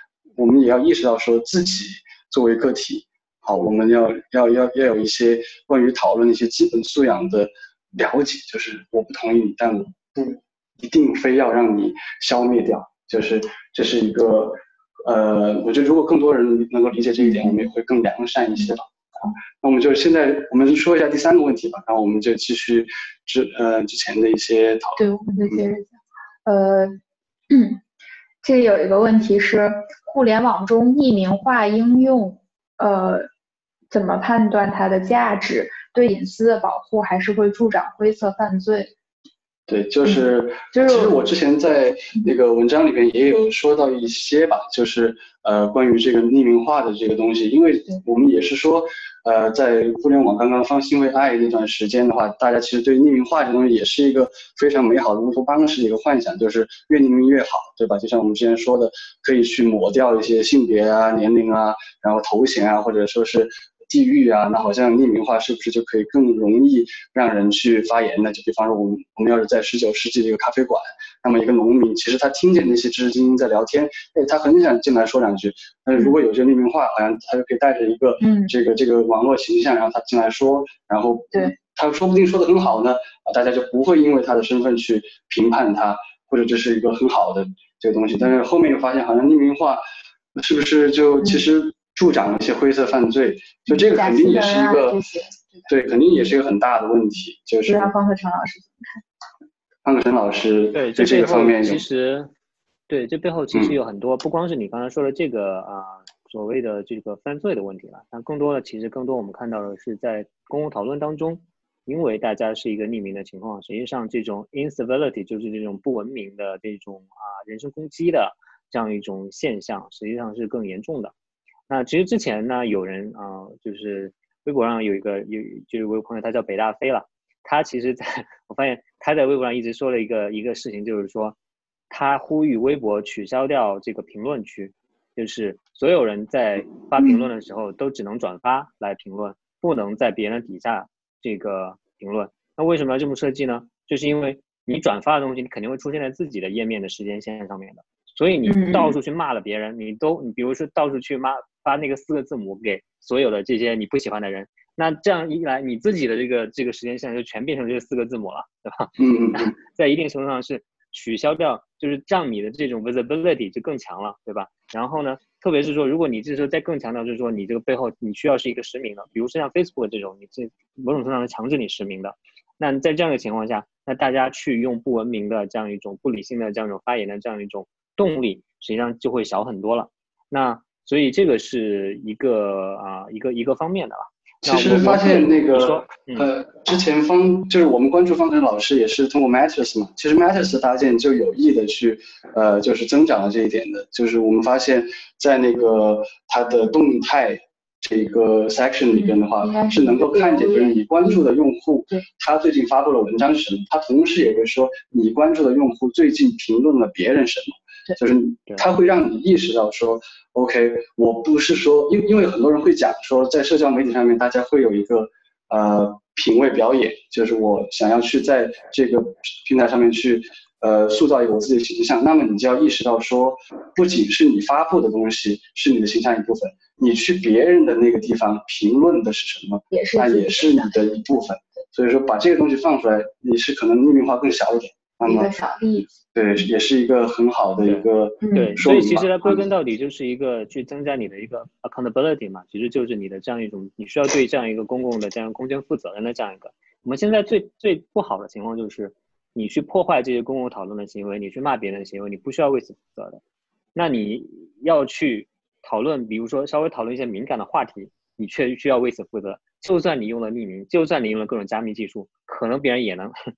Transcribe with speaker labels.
Speaker 1: 我们也要意识到说自己作为个体，好，我们要要要要有一些关于讨论一些基本素养的了解。就是我不同意你，但我不一定非要让你消灭掉。就是这是一个，呃，我觉得如果更多人能够理解这一点，我们也会更良善一些吧。啊，那我们就现在我们说一下第三个问题吧，然后我们就继续之呃之前的一些讨
Speaker 2: 论。对，我们再接着讲。呃，这有一个问题是，互联网中匿名化应用，呃，怎么判断它的价值？对隐私的保护，还是会助长灰色犯罪？
Speaker 1: 对，就是
Speaker 2: 就是
Speaker 1: 其实我之前在那个文章里面也有说到一些吧，就是呃关于这个匿名化的这个东西，因为我们也是说，呃，在互联网刚刚方兴未艾那段时间的话，大家其实对匿名化这东西也是一个非常美好的乌托邦式的一个幻想，就是越匿名越好，对吧？就像我们之前说的，可以去抹掉一些性别啊、年龄啊，然后头衔啊，或者说是。地域啊，那好像匿名化是不是就可以更容易让人去发言呢？就比方说，我们我们要是在十九世纪的一个咖啡馆，那么一个农民其实他听见那些知识精英在聊天，哎，他很想进来说两句。但是如果有些匿名化，好像他就可以带着一个
Speaker 2: 嗯
Speaker 1: 这个这个网络形象，然后他进来说，然后
Speaker 2: 对
Speaker 1: 他说不定说的很好呢，啊，大家就不会因为他的身份去评判他，或者这是一个很好的这个东西。但是后面又发现，好像匿名化是不是就其实助长了一些灰色犯罪？就这个肯定也是一个对，肯定也是一个很大的问题，就是
Speaker 2: 方克成老师怎么看？
Speaker 1: 方克成老师
Speaker 3: 对，
Speaker 1: 对这
Speaker 3: 背后
Speaker 1: 个方面
Speaker 3: 其实，对这背后其
Speaker 1: 嗯
Speaker 3: 实有很多，不光是你刚才说的这个啊、所谓的这个犯罪的问题了，那更多的其实更多我们看到的是在公共讨论当中，因为大家是一个匿名的情况，实际上这种 incivility 就是这种不文明的这种啊人身攻击的这样一种现象，实际上是更严重的。那其实之前呢，有人啊、就是微博上有一个有就是我有朋友，他叫北大飞了。他其实在我发现他在微博上一直说了一个一个事情，就是说他呼吁微博取消掉这个评论区，就是所有人在发评论的时候都只能转发来评论，不能在别人底下这个评论。那为什么要这么设计呢？就是因为你转发的东西，你肯定会出现在自己的页面的时间线上面的，所以你
Speaker 2: 嗯
Speaker 3: 到处去骂了别人，你都你比如说到处去骂发那个四个字母给所有的这些你不喜欢的人，那这样一来，你自己的这个这个时间线就全变成这四个字母了，对吧？
Speaker 1: 嗯
Speaker 3: 在一定程度上是取消掉，就是让你的这种 visibility 就更强了，对吧？然后呢，特别是说，如果你这时候再更强调，就是说你这个背后你需要是一个实名的，比如说像 Facebook 这种，你这某种程度上是强制你实名的。那在这样的情况下，那大家去用不文明的这样一种不理性的这样一种发言的这样一种动力，实际上就会小很多了。那所以这个是一个啊、一个一个方面的了。
Speaker 1: 其实发现那个
Speaker 3: 嗯
Speaker 1: 呃，之前方就是我们关注方程老师也是通过 Matters 嘛，其实 Matters 的搭建就有意的去呃，就是增长了这一点的，就是我们发现，在那个它的动态这个 section 里边的话
Speaker 2: 嗯，是
Speaker 1: 是能够看见就是你关注的用户，他最近发布了文章是什么，他同时也会说你关注的用户最近评论了别人什么。
Speaker 2: 对。
Speaker 1: 就是
Speaker 3: 对。
Speaker 1: 它会让你意识到说，OK，我不是说，因因为很多人会讲说，在社交媒体上面，大家会有一个呃品味表演，就是我想要去在这个平台上面去呃塑造一个我自己的形象，那么你就要意识到说，不仅是你发布的东西是你的形象一部分，你去别人的那个地方评论的是什么，那也是你的一部分。所以说把这个东西放出来，你是可能匿名化更小一点，那么
Speaker 2: 一个小例子。
Speaker 1: 对，也是一个很好的一个
Speaker 2: 嗯
Speaker 3: 对，所以其实它归根到底就是一个去增加你的一个 accountability 嘛，其实就是你的这样一种，你需要对这样一个公共的这样空间负责任的这样一个。我们现在最最不好的情况就是，你去破坏这些公共讨论的行为，你去骂别人的行为，你不需要为此负责的。那你要去讨论，比如说稍微讨论一些敏感的话题，你却需要为此负责。就算你用了匿名，就算你用了各种加密技术，可能别人也能